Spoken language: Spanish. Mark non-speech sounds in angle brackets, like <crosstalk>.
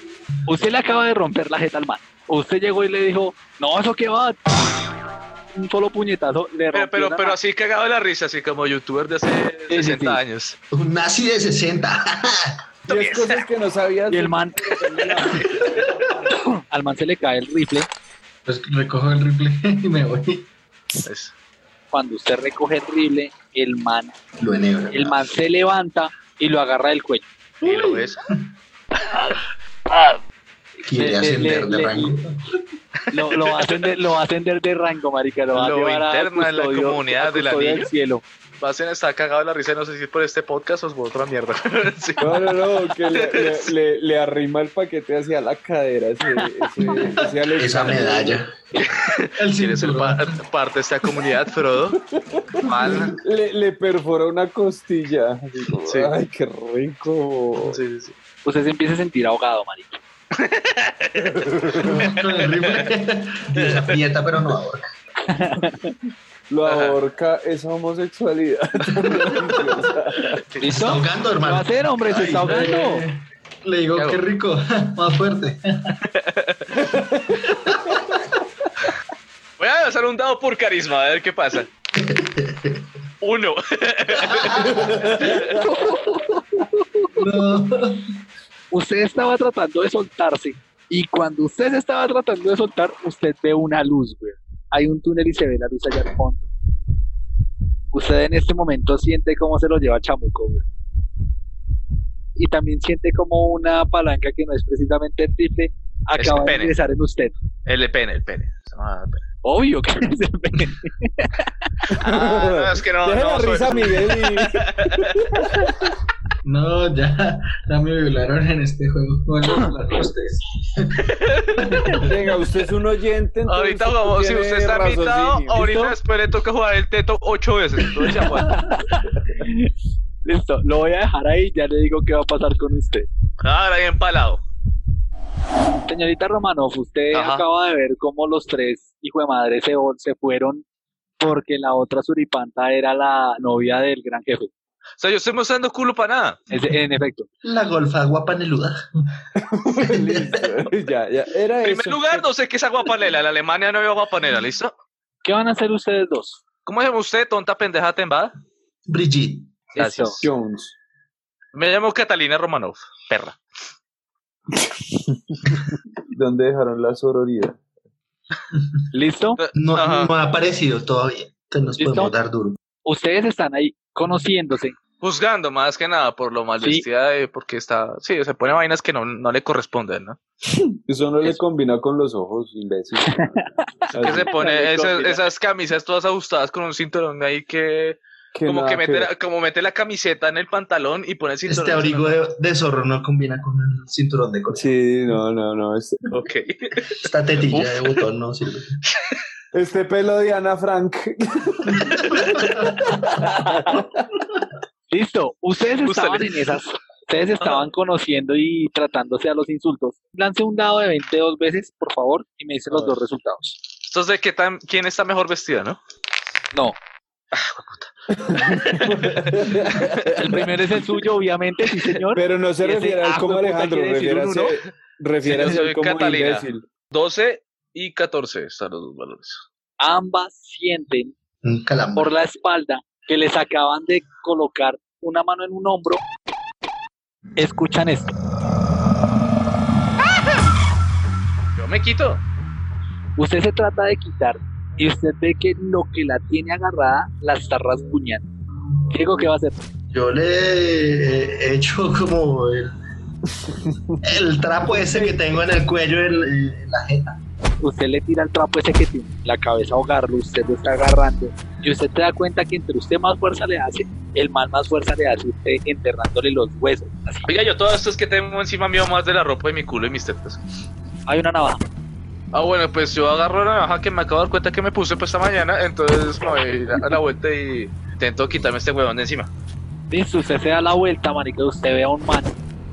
Usted le acaba de romper la jeta al man. Usted llegó y le dijo, no, eso que va. un solo puñetazo le Pero, pero, rompió pero la- así cagado de la risa, así como youtuber de hace sí, 60 sí. años. Un nazi de 60. Diez cosas que no sabías. Y el <laughs> man. al man se le cae el rifle. Pues recojo el rifle <laughs> y me voy. Es- Cuando usted recoge el rifle, el man, Lo enebra. el man se levanta y lo agarra del cuello. y lo ves. Quiere le- ascender le- de le- rango. Lo, lo va a ascender, lo va a ascender de rango, marica. Lo, va a Lo llevar a interna en la custodio- comunidad a del custodia anillo. cielo. Pasen está cagado de la risa, no sé si por este podcast os voy otra mierda. <laughs> Sí. No, no, no, que le, le- le- le arrima el paquete hacia la cadera. ese- ese- ese Alexander. Esa medalla. El ¿Quieres ser cinturón. pa- parte de esta comunidad, Frodo? Mal. Le, le perfora una costilla. así como, Sí. Ay, qué rico. Sí, sí, sí. Usted se empieza a sentir ahogado, marica. <laughs> Con el rifle. <laughs> Dios aprieta, pero no ahora. Lo Ajá. ahorca esa <laughs> homosexualidad. Se está ¿Listo? ahogando, ¿Qué va a hermano. hacer, hombre? Se está ahogando. Eh, Le digo, ¿Qué hago? qué rico, <laughs> más fuerte. <laughs> Voy a lanzar un dado por carisma, a ver qué pasa. Uno. <laughs> No. usted estaba tratando de soltarse y cuando usted se estaba tratando de soltar, usted ve una luz, güey. Hay un túnel y se ve la luz allá al fondo. Usted en este momento siente cómo se lo lleva Chamuco, güey. Y también siente como una palanca que no es precisamente el rifle Es acaba el de pene. ingresar en usted. El pene, el pene. Ah, Obvio que es el pene. Ah, no, es que no. Deja no, la soy- risa, Miguel. No, ya, ya me violaron en este juego. Vuelvo a hablar con ustedes. y- Venga, usted es un oyente. entonces Ahorita jugamos, si tiene usted está invitado, raciocinio. ahorita ¿Listo? después le toca jugar el teto ocho veces. Entonces ya bueno. Listo, lo voy a dejar ahí, ya le digo qué va a pasar con usted. Ahora bien palado. Señorita Romanov, usted Ajá. acaba de ver cómo los tres hijos de madre se, vol- se fueron porque la otra suripanta era la novia del gran jefe. O sea, yo estoy mostrando culo para nada. Es- en efecto. La golfa guapaneluda. <laughs> Listo. Ya, ya. Era En eso. primer lugar, no sé qué es aguapanela. La Alemania no había aguapanela, ¿listo? ¿Qué van a hacer ustedes dos? ¿Cómo se llama usted, tonta pendeja tembada? Brigitte. Listo. Gracias. Jones. Me llamo Catalina Romanov, perra. ¿Dónde dejaron la sororidad? ¿Listo? No, Eh, Ajá. no ha aparecido todavía. Entonces nos ¿Listo? podemos dar duro. Ustedes están ahí conociéndose. Juzgando más que nada por lo mal Sí. vestida, eh, porque está. Sí, se pone vainas que no, no le corresponden, ¿no? Eso no le Eso. combina con los ojos, <laughs> imbécil. Que Así <laughs> se pone le esas, combina. esas camisas todas ajustadas con un cinturón ahí que. que como nada que mete, ver. la, como mete la camiseta en el pantalón y pone el cinturón. Este abrigo de, de zorro no combina con el cinturón de coche. Sí, no, no, no. Este, Ok. Esta tetilla de botón no sirve. este pelo de Ana Frank. Listo. Ustedes estaban Úsale. en esas. Ustedes estaban conociendo y tratándose a los insultos. Lance un dado de 22 veces, por favor, y me dicen los A dos ver. resultados. Esto es de qué tan, quién está mejor vestida, ¿no? No. <laughs> El primero es el suyo, obviamente, sí, señor. Pero no se Y ese, refiere ah, al como hueputa, Alejandro, quiere decir refiere a uno, ser, refiere Sí, a yo ser soy como Catalina. imbécil. 12 y 14 están los dos valores. Ambas sienten Un calambre. por la espalda que les acaban de colocar una mano en un hombro. Escuchan esto. Yo me quito. Usted se trata de quitar y usted ve que lo que la tiene agarrada la está rasguñando. Diego, ¿qué va a hacer? Yo le he hecho como el, el trapo ese que tengo en el cuello en, en la jeta. Usted le tira el trapo ese que tiene en la cabeza a ahogarlo, usted lo está agarrando y usted te da cuenta que entre usted más fuerza le hace, el mal más fuerza le hace usted enterrándole los huesos. Así. Oiga, yo todas estas que tengo encima mío más de la ropa y mi culo y mis tetas. Hay una navaja. Ah, bueno, pues yo agarro la navaja que me acabo de dar cuenta que me puse pues esta mañana, entonces me voy a la vuelta y intento quitarme este huevón de encima. Listo, usted se da la vuelta, marica, usted ve a un man